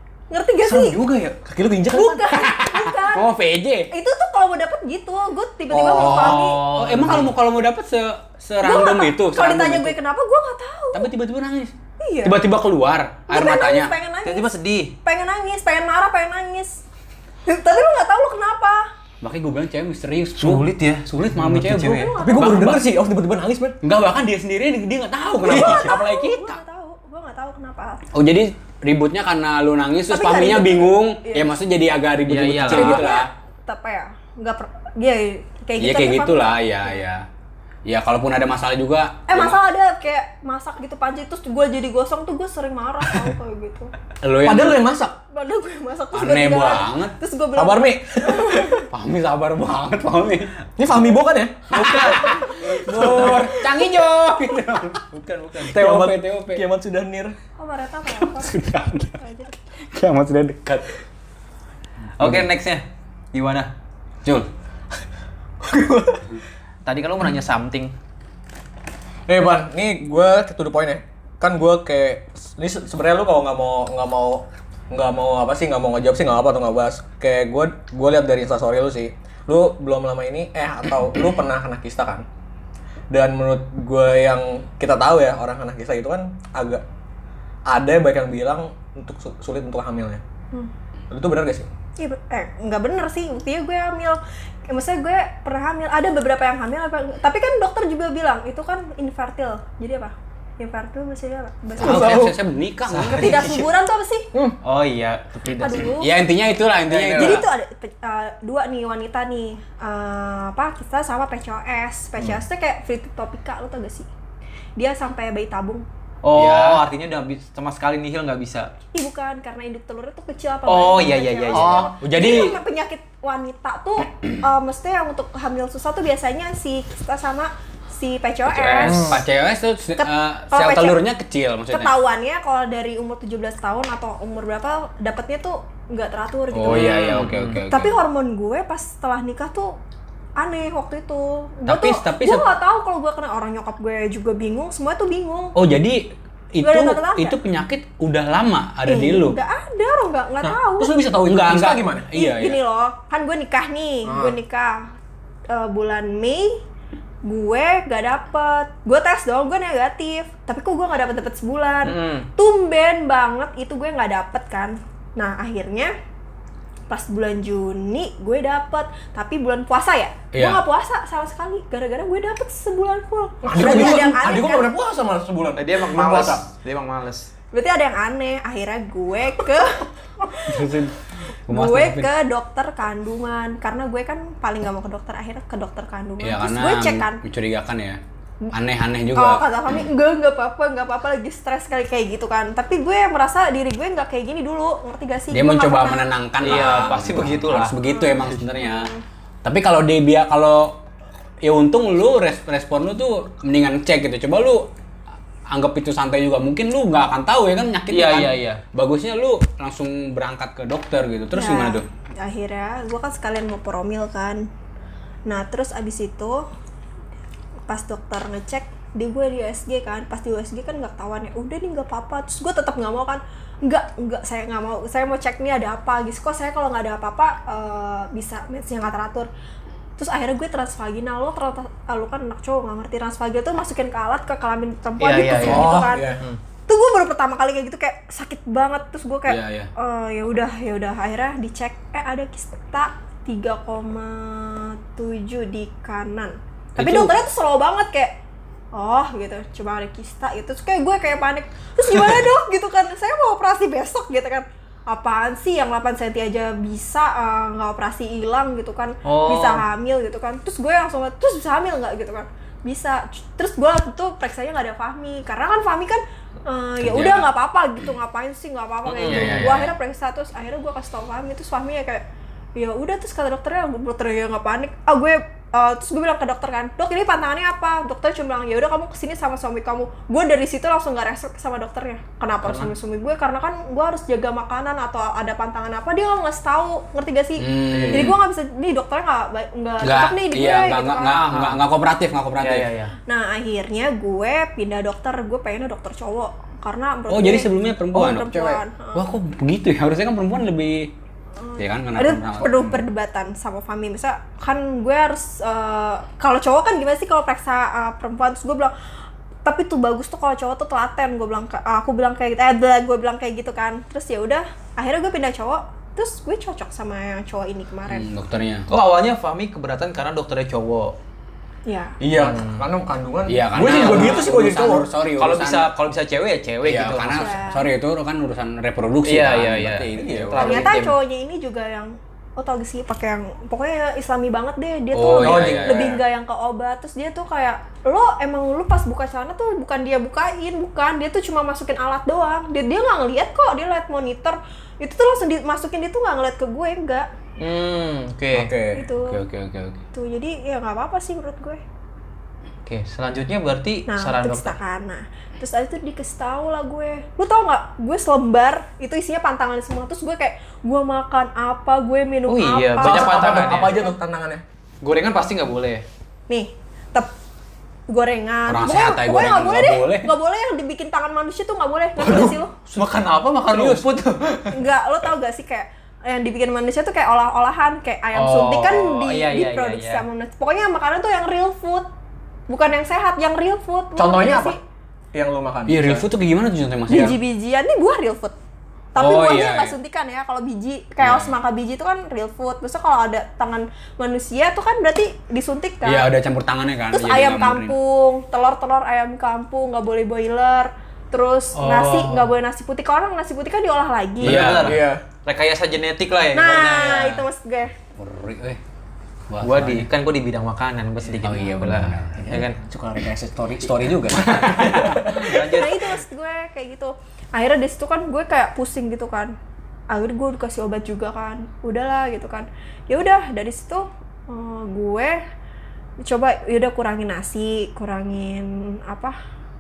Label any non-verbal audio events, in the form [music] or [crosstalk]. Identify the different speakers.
Speaker 1: Ngerti gak sih?
Speaker 2: juga ya. Kaki lu injek
Speaker 1: Bukan,
Speaker 3: [laughs]
Speaker 1: bukan.
Speaker 3: Oh, VJ.
Speaker 1: Itu tuh kalau mau dapet gitu, gue tiba-tiba mau Fahmi.
Speaker 3: Oh, emang kalau mau kalau mau dapat se
Speaker 1: Gua
Speaker 3: serandom
Speaker 1: nggak-
Speaker 3: itu,
Speaker 1: Kalau
Speaker 3: serandom
Speaker 1: ditanya
Speaker 3: itu.
Speaker 1: gue kenapa, gue nggak tahu.
Speaker 3: tapi tiba-tiba nangis.
Speaker 1: Iya.
Speaker 3: Tiba-tiba keluar
Speaker 1: Gue
Speaker 3: air
Speaker 1: pengen
Speaker 3: matanya.
Speaker 1: Nangis, pengen nangis,
Speaker 4: Tiba-tiba sedih.
Speaker 1: pengen nangis, pengen marah, pengen nangis. Tapi lu nggak tahu lu kenapa?
Speaker 3: Makanya gue bilang cewek misterius.
Speaker 4: Sulit ya.
Speaker 3: Sulit mami
Speaker 4: Ngerti
Speaker 3: cewek,
Speaker 4: cewek ya.
Speaker 3: bro.
Speaker 2: Tapi gua baru
Speaker 3: Bah-
Speaker 2: denger sih, oh tiba-tiba nangis, men.
Speaker 3: Enggak bahkan dia sendiri dia nggak tahu
Speaker 1: Iya.
Speaker 3: kenapa. Apalagi
Speaker 1: Gue
Speaker 3: kita.
Speaker 1: nggak tahu, gue nggak tahu kenapa.
Speaker 3: Oh jadi ributnya karena lu nangis terus
Speaker 1: Tapi nggak
Speaker 3: paminya
Speaker 1: ribut.
Speaker 3: bingung.
Speaker 1: Iya.
Speaker 3: Ya maksudnya jadi agak ribut-ribut
Speaker 4: Iya, iyalah.
Speaker 3: kecil gitu lah.
Speaker 1: Tapi ya, nggak per, dia kayak
Speaker 3: Iya
Speaker 1: gitu.
Speaker 3: kayak
Speaker 1: tapi
Speaker 3: gitulah
Speaker 1: Fahmi-
Speaker 3: ya ya. Ya kalaupun ada masalah juga. ya
Speaker 1: Eh masalah ada kayak masak gitu panci terus gue jadi gosong tuh gue sering marah tau kayak gitu.
Speaker 3: Lu
Speaker 2: Iya.
Speaker 3: yang
Speaker 2: Padahal lu yang masak.
Speaker 1: Padahal gue masak terus
Speaker 3: Aneh
Speaker 1: gua tinggal-
Speaker 3: banget.
Speaker 1: Terus gue bilang
Speaker 2: Kabar Mi.
Speaker 3: Pami sabar banget
Speaker 1: [laughs]
Speaker 3: Pami.
Speaker 2: Ini Fahmi Bo [laughs] kan ya?
Speaker 3: Bur, cang hijau gitu.
Speaker 4: Bukan, bukan.
Speaker 3: TOP
Speaker 2: Kiamat-
Speaker 3: TOP.
Speaker 2: Kiamat sudah nir.
Speaker 1: Oh Mareta Nah, kenapa?
Speaker 3: Sudah ada. Kiamat sudah dekat.
Speaker 4: Oke, nextnya. Gimana?
Speaker 3: Jul.
Speaker 4: Tadi kan lu mau nanya something.
Speaker 2: Eh Ban, ini gue to the point ya. Kan gue kayak ini se- sebenarnya lu kalau nggak mau nggak mau nggak mau apa sih nggak mau ngejawab sih nggak apa atau nggak bahas. Kayak gue gue lihat dari instastory lu sih. Lu belum lama ini eh atau lu pernah kena kista kan? Dan menurut gue yang kita tahu ya orang kena kista itu kan agak ada yang banyak yang bilang untuk su- sulit untuk hamilnya. Itu benar gak sih?
Speaker 1: Iya, be- eh nggak bener sih buktinya gue hamil Eh, maksudnya gue pernah hamil ada beberapa yang hamil apa tapi kan dokter juga bilang itu kan infertil jadi apa infertil maksudnya apa Bahasa-
Speaker 3: Oh, saya, saya, saya menikah. nggak?
Speaker 1: ketidaksuburan tuh apa sih
Speaker 4: Oh iya, tidak sih.
Speaker 1: aduh
Speaker 3: Ya intinya itulah intinya.
Speaker 2: Ya,
Speaker 1: jadi
Speaker 3: itulah.
Speaker 1: tuh ada pe- eh, dua nih wanita nih Eh, apa kita sama PCOS PCOS
Speaker 3: Hmm.
Speaker 1: tuh kayak frigid topika lo tau gak sih dia sampai bayi tabung
Speaker 4: Oh,
Speaker 3: Ya.
Speaker 4: artinya udah bi- sama sekali nihil nggak bisa.
Speaker 1: Ih bukan, karena induk telurnya tuh kecil apa
Speaker 4: Oh,
Speaker 1: bayi
Speaker 4: iya,
Speaker 1: kecil.
Speaker 4: iya, iya, iya.
Speaker 3: Oh, jadi-
Speaker 1: emang penyakit wanita
Speaker 3: [clears throat]
Speaker 1: tuh eh, mestinya yang untuk hamil susah tuh biasanya si kita sama si PCOS.
Speaker 3: PCOS, PCOS tuh eh, sel
Speaker 1: Ket- kalau PCOS
Speaker 3: telurnya kecil maksudnya.
Speaker 1: Ketahuannya kalau dari umur 17 tahun atau umur berapa dapatnya tuh nggak teratur gitu.
Speaker 3: Oh iya iya oke oke oke.
Speaker 1: Tapi hormon gue pas setelah nikah tuh aneh waktu itu. Gue
Speaker 3: Tapi-
Speaker 1: tuh,
Speaker 3: tapi
Speaker 1: gue
Speaker 3: se-
Speaker 1: nggak tahu kalau gue kena orang nyokap gue juga bingung, semua tuh bingung.
Speaker 3: Oh jadi itu
Speaker 1: Gak ada tanda-tanda.
Speaker 3: itu penyakit udah lama ada di lu.
Speaker 1: Nggak ada, orang nggak nggak tahu.
Speaker 2: Terus lu bisa tahu
Speaker 3: Enggak,
Speaker 2: kista
Speaker 3: enggak.
Speaker 2: gimana? Ah.
Speaker 3: Iya,
Speaker 1: gini
Speaker 3: iya.
Speaker 1: loh kan gue nikah nih gue nikah Eh, bulan Mei gue gak dapet gue tes dong gue negatif tapi kok gue gak dapet dapet sebulan tumben banget itu gue gak dapet kan nah akhirnya pas bulan Juni gue dapet tapi bulan puasa ya gue
Speaker 3: Iya.
Speaker 1: gak puasa sama sekali gara-gara gue dapet sebulan full
Speaker 2: Adik
Speaker 1: Berarti
Speaker 2: gue
Speaker 1: ada yang
Speaker 2: juga,
Speaker 1: aneh
Speaker 2: adik gue
Speaker 1: kan?
Speaker 2: nggak pernah puasa malah sebulan.
Speaker 4: Eh, Dia emang
Speaker 2: Belum
Speaker 4: males. Iya.
Speaker 2: puasa.
Speaker 4: [laughs] Dia emang males.
Speaker 1: berarti ada yang aneh akhirnya gue ke
Speaker 2: [laughs]
Speaker 3: Terusin. Gua
Speaker 1: gue
Speaker 3: masukin.
Speaker 1: ke dokter kandungan karena gue kan paling gak mau ke dokter akhirnya ke dokter kandungan
Speaker 3: Iya
Speaker 1: terus
Speaker 3: karena
Speaker 1: gue cek kan
Speaker 3: mencurigakan ya. Aneh-aneh
Speaker 1: kalau
Speaker 3: juga.
Speaker 1: kata kami enggak enggak apa-apa enggak apa-apa lagi stres kali kayak gitu kan tapi gue merasa diri gue nggak kayak gini dulu ngerti gak sih
Speaker 3: Dia
Speaker 1: Gue
Speaker 3: mencoba
Speaker 1: nggak pernah-
Speaker 3: menenangkan
Speaker 4: Iya,
Speaker 3: lah.
Speaker 4: pasti begitulah.
Speaker 3: Harus begitu
Speaker 1: Hmm.
Speaker 3: emang sebenarnya. Tapi kalau dia biar kalau ya untung lu res- respon lu tuh mendingan cek gitu. Coba lu anggap itu santai juga mungkin lu nggak akan tahu ya kan penyakitnya
Speaker 4: Iya,
Speaker 3: kan.
Speaker 4: iya, iya.
Speaker 3: Bagusnya lu langsung berangkat ke dokter gitu. Terus
Speaker 1: Ya,
Speaker 3: gimana tuh?
Speaker 1: akhirnya gue kan sekalian mau promil kan nah terus abis itu pas dokter ngecek di gue di USG kan pas di USG kan nggak ketahuan ya udah nih nggak apa-apa terus gue tetap nggak mau kan nggak nggak saya nggak mau saya mau cek nih ada apa gitu kok saya kalau nggak ada apa-apa eh, bisa mensnya nggak teratur terus akhirnya gue transvaginal lo ternyata ah, lo kan anak cowok nggak ngerti transvaginal tuh masukin ke alat ke kelamin perempuan
Speaker 4: Iya,
Speaker 1: gitu
Speaker 4: iya, iya.
Speaker 1: gitu
Speaker 2: Oh,
Speaker 1: kan
Speaker 2: iya.
Speaker 1: tuh gue baru pertama kali kayak gitu kayak sakit banget terus gue kayak
Speaker 3: Iya, iya.
Speaker 1: "Eh, ya udah ya udah akhirnya dicek eh ada kista 3,7 di kanan tapi
Speaker 3: Itu-
Speaker 1: dokternya tuh slow banget kayak oh
Speaker 3: [laughs]
Speaker 1: gitu cuma ada kista gitu terus kayak gue kayak panik terus gimana dok gitu kan saya mau operasi besok gitu kan apaan sih yang 8 cm aja bisa eh, nggak operasi hilang gitu kan
Speaker 4: Oh.
Speaker 1: bisa hamil gitu kan terus gue langsung terus bisa hamil nggak gitu kan bisa terus gue waktu itu periksanya nggak ada Fahmi karena kan Fahmi kan eh, ya
Speaker 4: Kerja.
Speaker 1: udah nggak apa-apa gitu ngapain sih nggak apa-apa kayak
Speaker 4: Mm,
Speaker 1: gitu
Speaker 4: iya, iya,
Speaker 1: gue
Speaker 4: iya.
Speaker 1: akhirnya periksa terus akhirnya gue kasih tau Fahmi terus Fahmi ya kayak ya udah terus kata dokternya dokternya nggak panik ah gue eh, terus gue bilang ke dokter kan dok ini pantangannya apa dokter cuma bilang ya udah kamu kesini sama suami kamu gue dari situ langsung nggak respect sama dokternya kenapa harus sama suami gue karena kan gue harus jaga makanan atau ada pantangan apa dia nggak mau ngasih tahu ngerti gak sih
Speaker 3: Hmm.
Speaker 1: jadi gue nggak bisa nih dokternya nggak ba- nggak
Speaker 3: Nggak,
Speaker 1: cocok nih di
Speaker 3: iya,
Speaker 1: gue
Speaker 3: nggak,
Speaker 1: gitu
Speaker 3: nggak,
Speaker 1: kan.
Speaker 3: nggak, nggak, nggak kooperatif, nggak kooperatif.
Speaker 4: Iya, iya, iya.
Speaker 1: Nah akhirnya gue pindah dokter, gue pengennya dokter cowok karena menurut
Speaker 3: Oh,
Speaker 1: gue-
Speaker 3: jadi sebelumnya perempuan?
Speaker 1: Oh, perempuan. Oh. Heeh.
Speaker 3: Wah, kok begitu ya? Harusnya kan perempuan lebih... Ya kan, karena
Speaker 1: Ada
Speaker 3: pernah-
Speaker 1: perlu perdebatan sama Fami. Misal kan gue harus eh, kalau cowok kan gimana sih kalau periksa eh, perempuan terus gue bilang tapi tuh bagus tuh kalau cowok tuh telaten gue bilang ke- aku bilang kayak gitu eh blah, gue bilang kayak gitu kan terus ya udah akhirnya gue pindah cowok terus gue cocok sama yang cowok ini kemarin
Speaker 3: Hmm, dokternya.
Speaker 4: Oh awalnya Fahmi keberatan karena dokternya cowok.
Speaker 1: ya
Speaker 2: Iya, karena kandungan.
Speaker 3: Iya,
Speaker 2: Gue sih gue gitu sih gue jadi
Speaker 3: urusan-
Speaker 2: cowok.
Speaker 3: Sorry,
Speaker 4: Kalau
Speaker 3: urusan-
Speaker 4: bisa kalau bisa cewek ya cewek
Speaker 3: Iya,
Speaker 4: gitu.
Speaker 3: karena
Speaker 1: Iya.
Speaker 3: sorry itu kan urusan reproduksi
Speaker 4: Iya,
Speaker 3: kan.
Speaker 4: iya, iya.
Speaker 3: Berarti itu
Speaker 4: Iya.
Speaker 3: ya.
Speaker 4: Terlalu
Speaker 1: ternyata
Speaker 4: intim.
Speaker 1: cowoknya ini juga yang oh tau gak sih pakai yang pokoknya islami banget deh dia
Speaker 3: Oh,
Speaker 1: tuh
Speaker 2: iya,
Speaker 1: lebih-
Speaker 2: iya,
Speaker 1: lebih
Speaker 3: iya.
Speaker 1: nggak yang ke obat terus dia tuh kayak lo emang lu pas buka celana tuh bukan dia bukain bukan dia tuh cuma masukin alat doang dia dia nggak ngeliat kok dia liat monitor itu tuh langsung dimasukin dia tuh nggak ngeliat ke gue enggak
Speaker 4: Hmm, oke.
Speaker 2: Oke.
Speaker 1: gitu
Speaker 3: Oke, oke, oke, oke.
Speaker 1: tuh jadi ya nggak apa apa sih menurut gue
Speaker 4: Oke, selanjutnya berarti
Speaker 1: nah
Speaker 4: saran
Speaker 1: terus
Speaker 4: dokter.
Speaker 1: kan nah terus abis itu dikasih tau lah gue lu tau nggak gue selembar itu isinya pantangan semua terus gue kayak gue makan apa gue minum
Speaker 4: Oh iya,
Speaker 1: apa
Speaker 4: banyak
Speaker 2: Apa-
Speaker 4: pantangannya.
Speaker 1: ya.
Speaker 2: Apa aja tuh tantangannya?
Speaker 4: Gorengan pasti nggak boleh.
Speaker 1: nih tep gorengan
Speaker 3: Orang
Speaker 1: pokoknya
Speaker 3: sehat aja
Speaker 1: pokoknya
Speaker 3: gorengan,
Speaker 1: nggak boleh
Speaker 3: nggak
Speaker 1: deh
Speaker 3: boleh.
Speaker 1: nggak boleh yang dibikin tangan manusia tuh nggak boleh ngerti nggak sih lo
Speaker 4: Makan apa? Makan rumput.
Speaker 1: nggak lo tau gak sih kayak yang dibikin manusia tuh kayak olah-olahan kayak ayam
Speaker 4: Oh,
Speaker 1: suntik kan di
Speaker 4: iya, iya, iya,
Speaker 1: diproduksi
Speaker 4: iya.
Speaker 1: sama manusia pokoknya makanan tuh yang real food bukan yang sehat yang real food Lo
Speaker 2: Contohnya
Speaker 1: ngerti
Speaker 2: apa?
Speaker 1: nggak
Speaker 2: Yang lo makan.
Speaker 3: Iya, real food tuh kayak gimana tuh contohnya Mas? Iya.
Speaker 1: sih? biji-bijian ini buah real food tapi
Speaker 3: Oh,
Speaker 1: buahnya
Speaker 3: iya,
Speaker 1: nggak
Speaker 3: iya.
Speaker 1: suntikan ya kalau biji kayak semangka biji itu kan real food terus kalau ada tangan manusia tuh kan berarti disuntik kan
Speaker 3: Iya, ada campur tangannya kan.
Speaker 1: Terus
Speaker 3: jadi nggak
Speaker 1: ayam
Speaker 3: murni.
Speaker 1: kampung, telur-telur ayam kampung nggak boleh boiler. Terus
Speaker 4: Oh.
Speaker 1: nasi nggak boleh nasi putih. Kalau orang nasi putih kan diolah lagi.
Speaker 3: Iya.
Speaker 4: Benar.
Speaker 2: Iya.
Speaker 4: [laughs] Rekayasa genetik lah ya. ibaratnya ya.
Speaker 1: Nah, itu maksud gue.
Speaker 3: Ngeri, eh. Wah,
Speaker 4: Gua di kan gua di bidang makanan, gua sedikit.
Speaker 3: Oh iya,
Speaker 4: tahu lah.
Speaker 3: benar.
Speaker 4: Ya kan.
Speaker 3: suka kayak story story juga.
Speaker 4: Lanjut.
Speaker 1: Nah, itu maksud gue kayak gitu. Akhirnya dari situ kan gue kayak pusing gitu kan. Akhirnya gue dikasih obat juga kan. Udahlah gitu kan. Ya udah dari situ eh, gue coba ya udah kurangin nasi, kurangin apa?